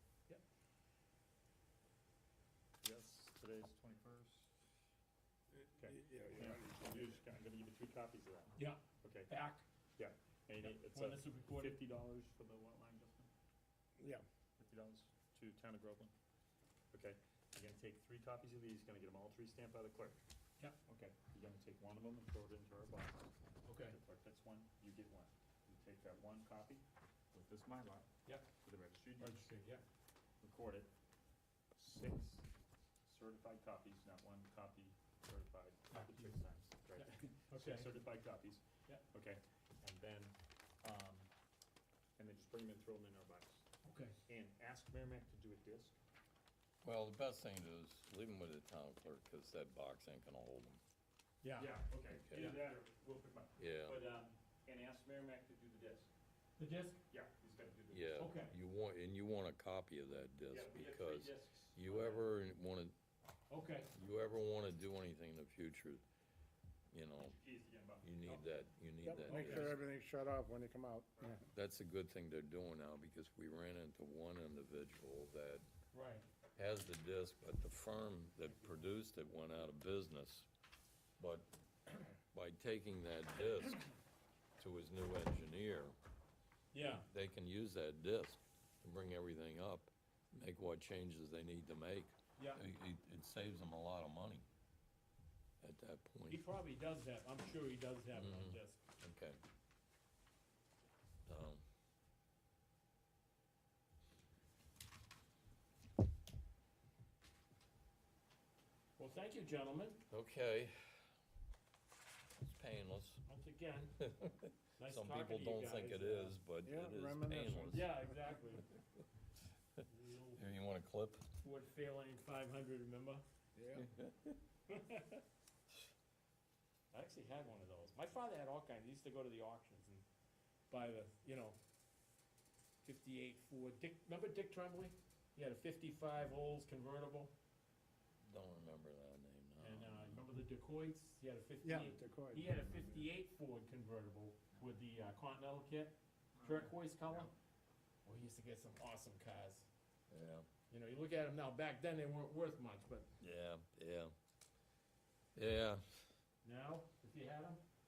today's twenty-first. Okay. Yeah, Oh, Yeah, you're just gonna, I'm gonna give you two copies of that, Yeah, okay? back, Yeah, and it- it's when a this is recorded. fifty dollars for the lot line adjustment, yeah, fifty dollars to town of Groveland. Okay, you're gonna take three copies of these, gonna get them all three stamped by the clerk. Yep. Okay, you're gonna take one of them and throw it into our box. Okay. The clerk gets one, you get one. You take that one copy with this Mylar. Yep. To the registry, of deeds, Registry, yeah. record it, six certified copies, not one copy certified, copied six times, right? Okay, Six certified copies. Yep. Okay, and then, um, and then just bring them and throw them in our box. okay, And ask Merrimack to do a disc. Well, the best thing to do is leave them with the town clerk, cause that box ain't gonna hold them. yeah. okay, Okay. do that, or we'll pick them up. Yeah, But, um, and ask Merrimack to do the disc. The disc, Yeah, he's gotta do the disc. yeah. Okay. You want, and you want a copy of that Yeah, disc, we get three because discs. you ever wanna, okay, you ever wanna do anything in the future, you know, Keys again, Bob. Oh, you need that, you need Yep, that make disc. sure everything's shut off when you come out, yeah. That's a good thing they're doing now, because we ran into one individual that right, has the disc, but the firm that produced it went out of business. But by taking that disc to his new engineer, yeah, they can use that disc to bring everything up, make what changes they need to make. yeah. It, it- it saves them a lot of money at that He point, probably does have, I'm sure he does have it on Mhm. disc. okay. Um, Well, thank you, gentlemen, okay. It's painless. once again. Nice Some talking people to you don't guys. think it is, but Yeah, it is reminiscent. painless. Yeah, exactly. Little Here, you want a clip? Ford Fairlane five hundred, remember? Yeah. I actually had one of those. My father had all kinds. He used to go to the auctions and buy the, you know, fifty-eight Ford. Dick, remember Dick Tremblay? He had a fifty-five Olds convertible, Don't remember that name, no. and uh, remember the Dacoits? He had a Yeah, fifty-eight. Decoy. He had a fifty-eight Ford convertible with the uh, Continental kit, turquoise color. Well, he used to get some awesome cars. Yeah, You know, you look at them now. Back then, they weren't worth much, but yeah, yeah. Yeah, now, if you had them,